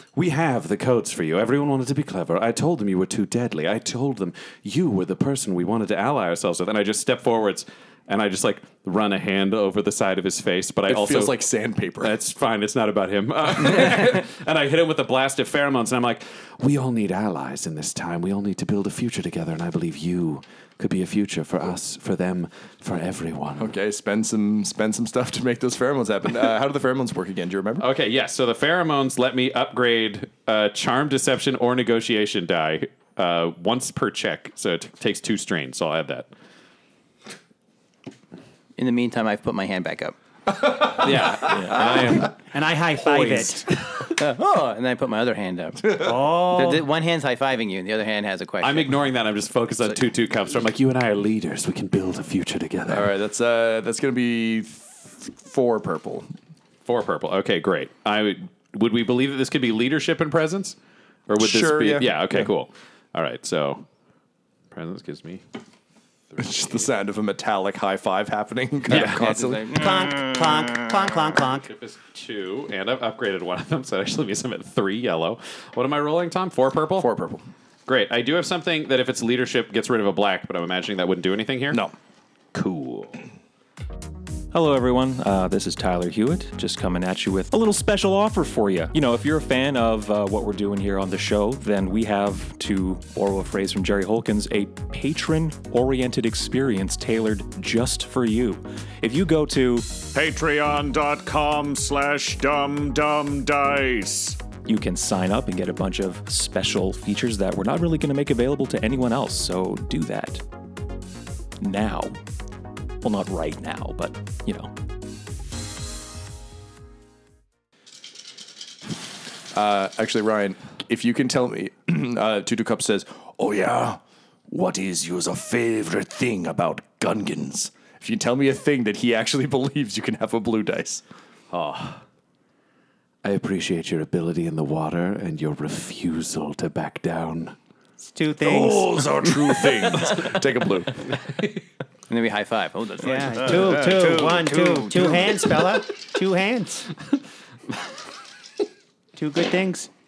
We have the codes for you. Everyone wanted to be clever. I told them you were too deadly. I told them you were the person we wanted to ally ourselves with. And I just step forwards and I just like run a hand over the side of his face. But I It also feels like sandpaper. That's fine. It's not about him. Uh, and I hit him with a blast of pheromones, and I'm like, "We all need allies in this time. We all need to build a future together, and I believe you could be a future for us, for them, for everyone." Okay, spend some spend some stuff to make those pheromones happen. Uh, how do the pheromones work again? Do you remember? Okay, yes. So the pheromones let me upgrade uh, charm, deception, or negotiation die uh, once per check. So it t- takes two strains. So I'll add that. In the meantime, I've put my hand back up. Yeah, yeah. And I am And I high five it. Oh, and then I put my other hand up. Oh, The- the- one hand's high fiving you, and the other hand has a question. I'm ignoring that. I'm just focused on Tutu Cups. So I'm like, you and I are leaders. We can build a future together. All right, that's uh that's gonna be th- four purple. Four purple. Okay, great. I would, would we believe that this could be leadership and presence, or would Sure, this be? yeah. okay, Yeah. cool. All right, so presence gives me It's just the sound of a metallic high five happening kind Yeah. of constantly. clonk, clonk, clonk, clonk, clonk. Tip is two, and I've upgraded one of them, so it actually means I'm at three yellow. What am I rolling, Tom? Four purple. Four purple. Great. I do have something that if it's leadership gets rid of a black, but I'm imagining that wouldn't do anything here. No. Cool. Hello, everyone. Uh, this is Tyler Hewitt, just coming at you with a little special offer for you. You know, if you're a fan of uh, what we're doing here on the show, then we have, to borrow a phrase from Jerry Holkins, a patron oriented experience tailored just for you. If you go to Patreon.com slash dumbdumbdice. you can sign up and get a bunch of special features that we're not really going to make available to anyone else. So do that now. Well, not right now, but you know. Uh, actually, Ryan, if you can tell me, uh, Tutu Cup says, "Oh yeah, what is your favorite thing about Gungans?" If you can tell me a thing that he actually believes, you can have a blue dice. I appreciate your ability in the water and your refusal to back down. It's two things. Those are true things. Take a blue. and then we high five. Oh, that's right. Yeah, two, two, one, two, two hands, fella. Two hands. Two good things.